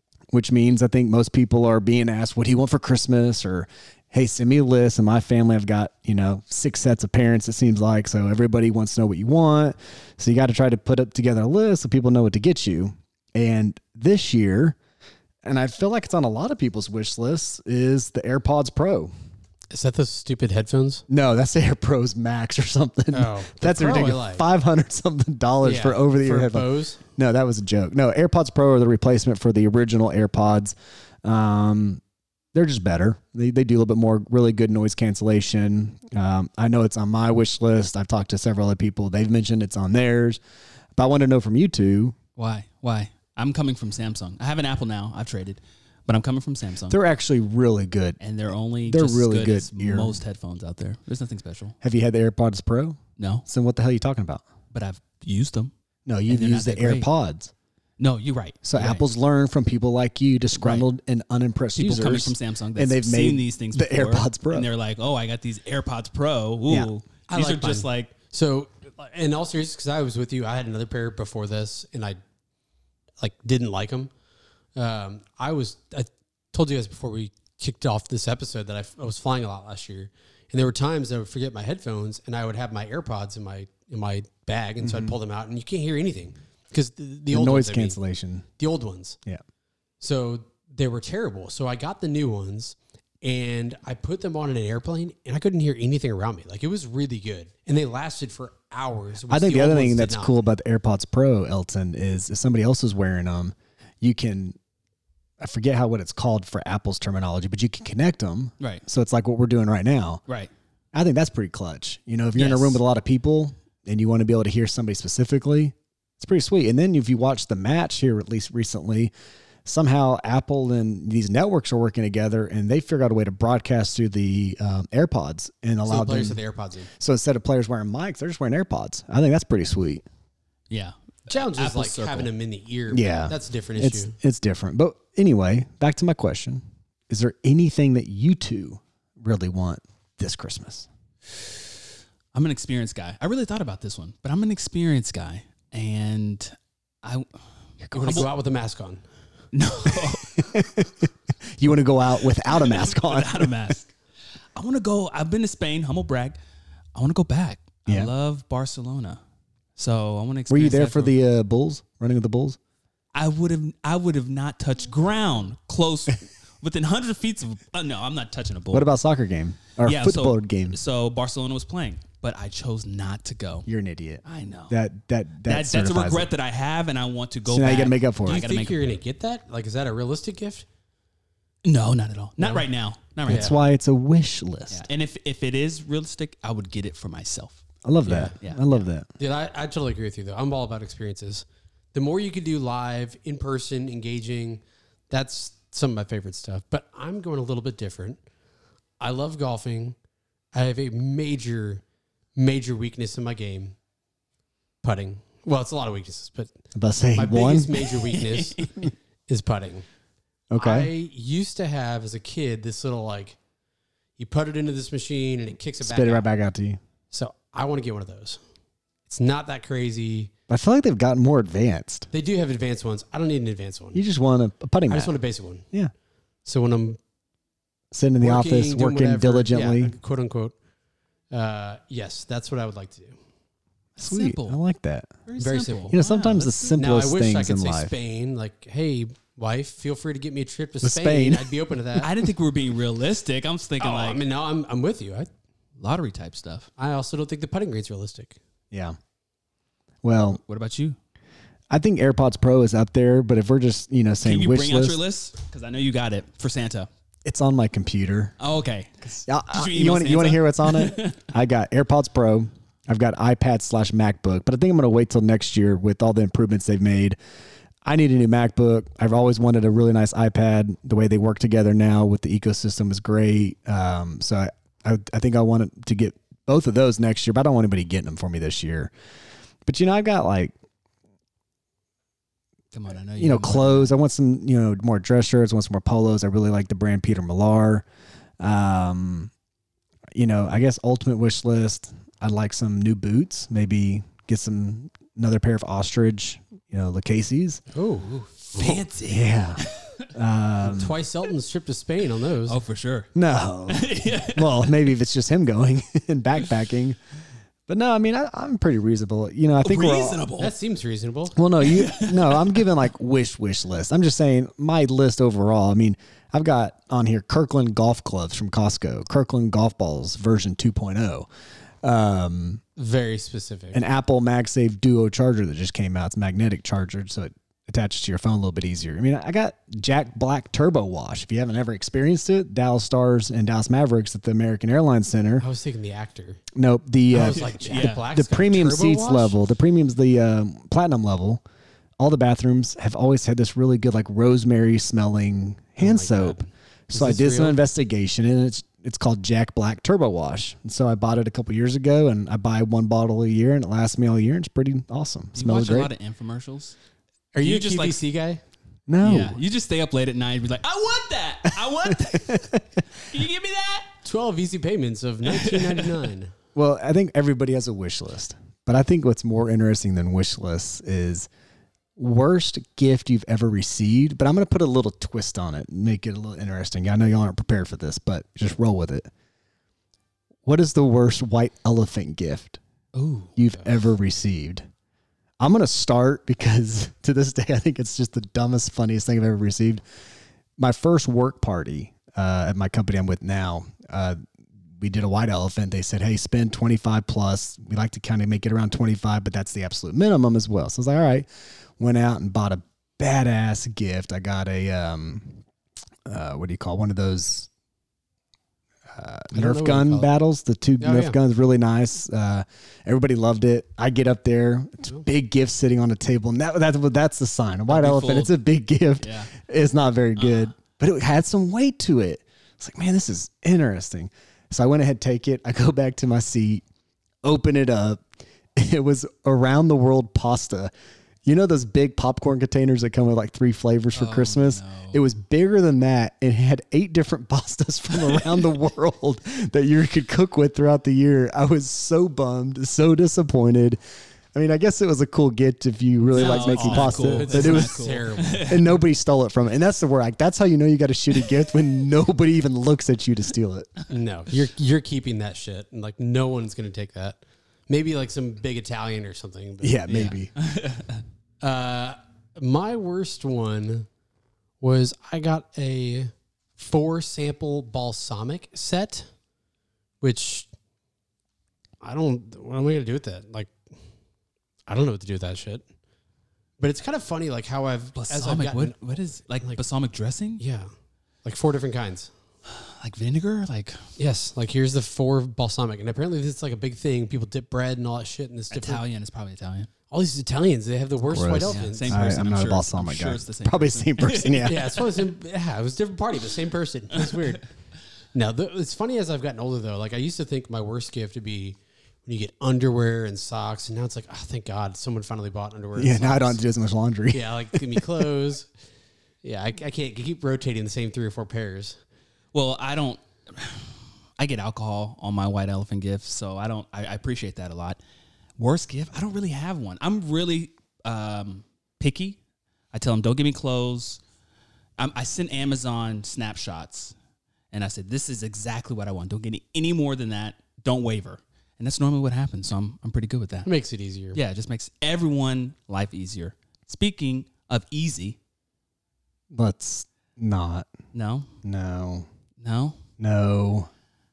which means I think most people are being asked, "What do you want for Christmas?" or "Hey, send me a list." And my family, I've got you know six sets of parents. It seems like so everybody wants to know what you want, so you got to try to put up together a list so people know what to get you. And this year, and I feel like it's on a lot of people's wish lists, is the AirPods Pro. Is that the stupid headphones? No, that's the Air Pros Max or something. Oh, that's the Pro I ridiculous. like. Five hundred something dollars Yeah, for over the ear for headphones. Bose? No, that was a joke. No, AirPods Pro are the replacement for the original AirPods. Um, they're just better. They, they do a little bit more really good noise cancellation. Um, I know it's on my wish list. I've talked to several other people. They've mentioned it's on theirs. But I want to know from you two, Why? Why? I'm coming from Samsung. I have an Apple now. I've traded, but I'm coming from Samsung. they're actually really good. and they're only they're just as really good, good as ear- most headphones out there. There's nothing special. Have you had the AirPods Pro? No, So what the hell are you talking about? but I've used them. No, you've they're not used the that great. AirPods. No, you're right. So You're right. Apple's learned from people like you, disgruntled and unimpressed people users. coming from Samsung that's and they've seen made these things the before, AirPods Pro. and they're like, "Oh, I got these AirPods Pro. Ooh, Yeah. I these like are just mine. like So, in all seriousness, because I was with you, I had another pair before this, and I like didn't like them. Um, I was I told you guys before we kicked off this episode that I, f- I was flying a lot last year, and there were times I would forget my headphones, and I would have my AirPods in my in my bag, and so I'd pull them out, and you can't hear anything because the, the, the old noise ones, I mean, cancellation. the old ones. Yeah. So they were terrible. So I got the new ones and I put them on in an airplane and I couldn't hear anything around me. Like it was really good. And they lasted for hours. I which think the, old other ones thing did that's not. cool about the AirPods Pro, Elton, is if somebody else is wearing them, you can. I forget how what it's called for Apple's terminology, but you can connect them. Right. So it's like what we're doing right now. right. I think that's pretty clutch. You know, if you're in a Yes. room with a lot of people and you want to be able to hear somebody specifically, it's pretty sweet. And then if you watch the match here, at least recently, somehow Apple and these networks are working together and they figured out a way to broadcast through the um, AirPods and So allow the players them. had the AirPods in. so instead of players wearing mics, they're just wearing AirPods. I think that's pretty sweet. Yeah, Challenge is Apple like Circle. having them in the ear. but Yeah. That's a different issue. It's it's different. But anyway, back to my question: Is there anything that you two really want this Christmas? I'm an experienced guy. I really thought about this one, but I'm an experienced guy, and I You're going to go out with a mask on. no You want to go out without a mask on? without a mask. I want to go. I've been to Spain. Humble brag. I want to go back. Yeah. I love Barcelona, so I want to. Were experience you there that for from- the uh, Bulls running with the Bulls? I would have I would have not touched ground close within hundred feet of. Uh, no, I'm not touching a bull. What about soccer game or football so, game? So Barcelona was playing, but I chose not to go. You're an idiot. I know that, That that that that's a certifies regret it. that I have, and I want to go. So now you back. got to make up for Do you it. gotta think make you're a- going to get that? Like, is that a realistic gift? No, not at all. Not right now. Not right That's now. why it's a wish list. Yeah. And if if it is realistic, I would get it for myself. I love that. yeah, I love that. Dude, I, I totally agree with you though. I'm all about experiences. The more you can do live, in person, engaging, that's some of my favorite stuff. But I'm going a little bit different. I love golfing. I have a major, major weakness in my game. Putting. Well, it's a lot of weaknesses, but About saying my one. biggest major weakness is putting. I Okay. used to have as a kid this little like you put it into this machine and it kicks it back. Spit it out. right back out to you. So I want to get one of those. It's not that crazy. I feel like they've gotten more advanced. They do have advanced ones. I don't need an advanced one. You just want a, a putting I mat. just want a basic one. yeah. So when I'm Sitting in the working, office, doing working whatever, diligently. yeah, quote unquote. Uh, yes, that's what I would like to do. Sweet. Simple. I like that. Very simple. You know, Wow, sometimes the that's- Now I simplest wish things I could in say life. Spain. Like, hey, wife, feel free to get me a trip to To Spain. Spain. I'd be open to that. I didn't think we were being realistic. I was thinking Oh, like I mean, no, I'm I'm with you. I lottery type stuff. I also don't think the putting green's realistic. Yeah. Well, What about you? I think AirPods Pro is up there, but if we're just you know saying Can you wish bring out list, your list? Because I know you got it for Santa. it's on my computer. Oh, okay. 'Cause- Yeah, Did uh, you you email want you want to Santa? hear what's on it? I got AirPods Pro. I've got iPad slash MacBook, but I think I'm going to wait till next year with all the improvements they've made. I need a new MacBook. I've always wanted a really nice iPad. The way they work together now with the ecosystem is great. Um, so I, I, I think I want to get both of those next year, but I don't want anybody getting them for me this year. But you know, I've got like Come on, I know you. you know have more. clothes. I want some you know more dress shirts. I want some more polos. I really like the brand Peter Millar. Um, you know, I guess ultimate wish list. I'd like some new boots. Maybe get some another pair of ostrich. You know, Lacases. Oh, fancy. Yeah. Um, twice Elton's trip to Spain on those. Oh, for sure. No. Well, maybe if it's just him going and backpacking. But no, I mean, I, I'm pretty reasonable. You know, I think we're all- Reasonable. That seems reasonable. Well, no, you no. I'm giving like wish wish list. I'm just saying my list overall. I mean, I've got on here Kirkland golf clubs from Costco, Kirkland golf balls version 2.0, um, Very specific. an Apple MagSafe Duo charger that just came out. It's a magnetic charger, so it attaches to your phone a little bit easier. I mean, I got Jack Black Turbo Wash. If you haven't ever experienced it, Dallas Stars and Dallas Mavericks at the American Airlines Center. I was thinking the actor. Nope, the I uh, was like, Jack yeah. Black's the got premium turbo seats wash? level, the premiums, the um, platinum level, all the bathrooms have always had this really good like rosemary smelling hand soap. So I this did some real? investigation, and it's it's called Jack Black Turbo Wash. And so I bought it a couple years ago, and I buy one bottle a year, and it lasts me all year. And it's pretty awesome. you watch Smells a great. lot of infomercials. Are you, You a just, like- QVC guy? no, Yeah, you just stay up late at night and be like, "I want that. I want that. Can you give me that?" Twelve easy payments of nineteen ninety nine. Well, I think everybody has a wish list, but I think what's more interesting than wish lists is worst gift you've ever received. But I'm going to put a little twist on it, and make it a little interesting. I know y'all aren't prepared for this, but just roll with it. What is the worst white elephant gift Ooh, you've ever received? I'm going to start because to this day, I think it's just the dumbest, funniest thing I've ever received. My first work party uh, at my company I'm with now, uh, we did a white elephant. They said, hey, spend 25 plus. We like to kind of make it around 25, but that's the absolute minimum as well. So I was like, all right. Went out and bought a badass gift. I got a, um, uh, what do you call it? one of those uh, don't know what Nerf you gun call it. battles? The two Oh, Nerf yeah. guns, really nice. Uh, everybody loved it. I get up there, it's a big gift sitting on a table. And that, that, that's the sign. A white be elephant, full. it's a big gift. Yeah. It's not Uh-huh. very good, but it had some weight to it. It's like, man, this is interesting. So I went ahead, take it. I go back to my seat, open it up. It was around the world pasta. You know those big popcorn containers that come with like three flavors for Christmas? It was bigger than that and it had eight different pastas from around the world that you could cook with throughout the year. I was so bummed, so disappointed. I mean, I guess it was a cool gift if you really No, like making it's not pasta, cool. but It's it not was cool. Terrible. and nobody stole it from it. And that's the word. Like, that's how you know you got to shoot a gift when nobody even looks at you to steal it. No, you're you're keeping that shit, and like no one's gonna take that. Maybe like some big Italian or something. But Yeah, maybe. My worst one was I got a four sample balsamic set, which I don't. What am I gonna do with that? Like, I don't know what to do with that shit. But it's kind of funny, like how I've as I've balsamic. gotten, what? What is like, balsamic dressing? yeah, like four different kinds. Like vinegar? Like Yes, like here's the four balsamic, and apparently this is like a big thing. People dip bread and all that shit in this different. Italian is probably Italian. all these Italians, they have the worst Gross. white Yeah, elephants. Yeah, same All right, person. I'm not sure a it's- balsamic I'm guy. Sure it's the same Probably person. same person. Yeah. it's probably same, yeah, it was a different party, but same person. It's weird. now, th- it's funny as I've gotten older though. Like I used to think my worst gift would be when you get underwear and socks, and now it's like, oh, thank God, someone finally bought underwear. and Yeah. Now I socks. don't have to do as much laundry. Yeah, like give me clothes. yeah, I, I can't keep rotating the same three or four pairs. Well, I don't. I get alcohol on my white elephant gift, so I don't. I, I appreciate that a lot. Worst gift? I don't really have one. I'm really um, picky. I tell them, don't give me clothes. i I send Amazon snapshots, and I said, this is exactly what I want. Don't get me any more than that. Don't waver. And that's normally what happens. So I'm, I'm pretty good with that. It makes it easier. Yeah, it just makes everyone life easier. Speaking of easy, Let's not. no, No. no. No.